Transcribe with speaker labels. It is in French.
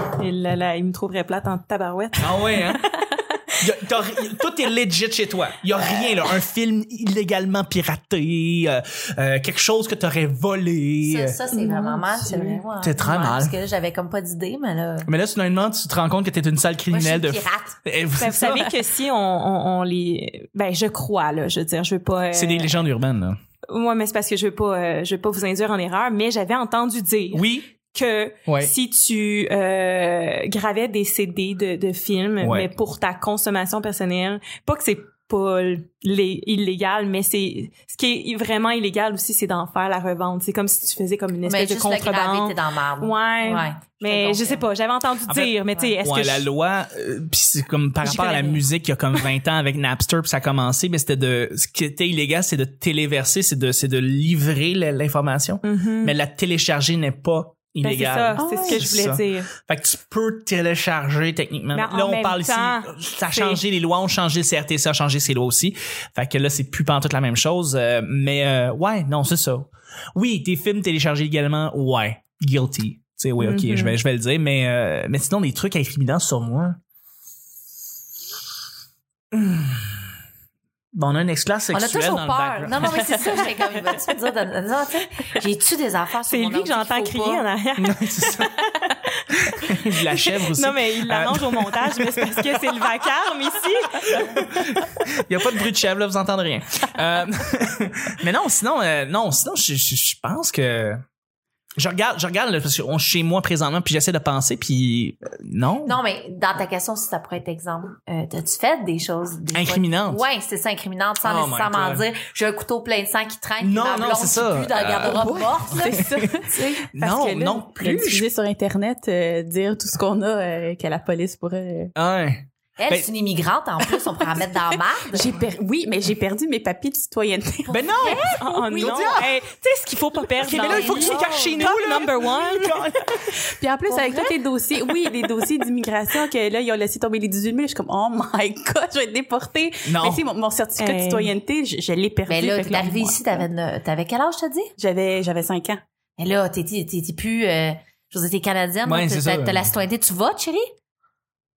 Speaker 1: Et là, là, il me trouverait plate en tabarouette.
Speaker 2: Ah ouais, hein? Y a- t'as ri- tout est legit chez toi. Il y a rien là, un film illégalement piraté, euh, euh, quelque chose que t'aurais volé.
Speaker 3: Ça, ça c'est
Speaker 4: Mon
Speaker 3: vraiment mal,
Speaker 4: Dieu.
Speaker 3: c'est vraiment.
Speaker 2: C'est Euh, très
Speaker 3: Ouais,
Speaker 2: mal.
Speaker 3: Parce que là, j'avais comme pas d'idée, mais là.
Speaker 2: Mais là, soudainement, tu te rends compte que t'es une sale
Speaker 3: Moi, je suis
Speaker 2: criminelle de.
Speaker 3: pirate.
Speaker 2: Eh, vous-
Speaker 1: Ben, vous savez que si on, on, on les... Ben, je crois, là, je veux dire, je veux pas... euh,
Speaker 2: C'est des légendes urbaines, là.
Speaker 1: Ouais, mais c'est parce que je veux pas, euh, je veux pas vous induire en erreur, mais j'avais entendu dire
Speaker 2: Oui,
Speaker 1: que
Speaker 2: Ouais.
Speaker 1: si tu euh, gravais des CD de, de films,
Speaker 2: Ouais.
Speaker 1: mais pour ta consommation personnelle. Pas que c'est pas lé- illégal, mais c'est ce qui est vraiment illégal aussi, c'est d'en faire la revente. C'est comme si tu faisais comme une
Speaker 3: Mais
Speaker 1: espèce de
Speaker 3: juste le gravé, t'es
Speaker 1: contrebande.
Speaker 3: dans le marbre.
Speaker 1: Ouais.
Speaker 3: Ouais,
Speaker 1: Mais
Speaker 3: te
Speaker 1: je sais
Speaker 3: comprends.
Speaker 1: pas, j'avais entendu
Speaker 2: En fait,
Speaker 1: dire, mais tu sais,
Speaker 3: ouais.
Speaker 1: est-ce
Speaker 2: ouais,
Speaker 1: que
Speaker 2: la
Speaker 1: je-
Speaker 2: loi, euh, puis c'est comme par
Speaker 3: Je
Speaker 2: rapport à la
Speaker 3: connais.
Speaker 2: musique il y a comme 20 ans avec Napster, puis ça a commencé, mais c'était de ce qui était illégal, c'est de téléverser, c'est de c'est de livrer l- l'information,
Speaker 1: Mhm.
Speaker 2: mais la télécharger n'est pas
Speaker 1: Ben, c'est
Speaker 2: illégale.
Speaker 1: ça, c'est ce
Speaker 4: Ah
Speaker 1: que je voulais
Speaker 2: ouais.
Speaker 1: dire.
Speaker 2: Fait que tu peux télécharger techniquement.
Speaker 1: Mais en
Speaker 2: là on
Speaker 1: même
Speaker 2: parle
Speaker 1: temps,
Speaker 2: ici, ça a
Speaker 1: c'est-
Speaker 2: changé les lois, ont changé le CRTC a changé ses lois aussi. Fait que là c'est plus pas toute la même chose, euh, mais euh, ouais, non, c'est ça. Oui, des films téléchargés également, ouais, guilty. Tu sais, oui, ok,
Speaker 1: Mhm.
Speaker 2: je vais je vais le dire, mais euh, mais sinon des trucs incriminants sur moi. Bon, on a une esclave
Speaker 3: On a
Speaker 2: sexuelle
Speaker 3: toujours
Speaker 2: dans le
Speaker 3: peur.
Speaker 2: background.
Speaker 3: Non, non, mais c'est ça. J'étais comme, il va-tu me dire de- non, tu sais, J'ai-tu des affaires sur
Speaker 1: C'est
Speaker 3: mon
Speaker 1: lui que
Speaker 3: ordi qu'il
Speaker 1: j'entends
Speaker 3: faut
Speaker 1: crier
Speaker 3: pas?
Speaker 1: en arrière.
Speaker 2: Non, c'est ça. Je la chèvre aussi. Euh,
Speaker 1: Non, mais il l'annonce au montage, mais c'est parce que c'est le vacarme ici.
Speaker 2: Il n'y a pas de bruit de chèvre, là, vous entendez rien. Euh, mais non, sinon, euh, non, sinon, je, je- je pense que. Je regarde, je regarde, là, parce que on- je suis chez moi présentement, puis j'essaie de penser, puis. euh, non.
Speaker 3: Non, mais dans ta question, si ça pourrait être exemple, euh, t'as-tu fait des choses des fois-
Speaker 2: Incriminantes.
Speaker 3: Ouais, c'est ça, incriminante, sans
Speaker 2: Oh my
Speaker 3: nécessairement
Speaker 2: God.
Speaker 3: dire j'ai un couteau plein de sang qui traîne,
Speaker 2: Non,
Speaker 3: puis ma
Speaker 2: non,
Speaker 3: blonde
Speaker 2: c'est
Speaker 3: qui
Speaker 2: ça.
Speaker 3: pue dans la
Speaker 2: Euh,
Speaker 3: garde-robe morte. là.
Speaker 4: C'est ça. Parce
Speaker 2: non,
Speaker 4: que là,
Speaker 2: non
Speaker 4: de
Speaker 2: plus.
Speaker 4: diffuser sur Internet, euh, dire tout ce qu'on a euh, que la police pourrait... euh,
Speaker 2: je- Ouais.
Speaker 3: Elle,
Speaker 2: Ben-
Speaker 3: c'est une immigrante, en plus, on pourrait la mettre dans la marde.
Speaker 4: J'ai per- Oui, mais j'ai perdu mes papiers de citoyenneté.
Speaker 2: Ben non!
Speaker 1: Oh
Speaker 2: Oui.
Speaker 1: non!
Speaker 2: Claudia!
Speaker 1: Hey, tu sais ce qu'il faut pas perdre.
Speaker 2: Ok, mais là, il faut que tu
Speaker 1: tu
Speaker 2: t'écartes chez nous,
Speaker 1: Top
Speaker 2: là.
Speaker 1: number one.
Speaker 4: Puis en plus, avec tous les dossiers, oui, les dossiers d'immigration, que là, ils ont laissé tomber les 18 000, je suis comme, oh my God, je vais être déportée.
Speaker 2: Non.
Speaker 4: Mais tu sais, mon, mon certificat de
Speaker 1: Hey.
Speaker 4: citoyenneté, je, je l'ai perdu.
Speaker 3: Mais là,
Speaker 4: Fait que
Speaker 3: t'es arrivée
Speaker 4: moi,
Speaker 3: ici, t'avais, une- t'avais quel âge, t'as dit?
Speaker 4: J'avais, j'avais 5 ans.
Speaker 3: Mais là, t'es, t'es, t'es- t'es plus, euh, je veux dire, t'es canadienne,
Speaker 2: Ouais,
Speaker 3: donc
Speaker 2: c'est
Speaker 3: t'as,
Speaker 2: ça.
Speaker 3: t'as la citoyenneté, tu votes, chérie?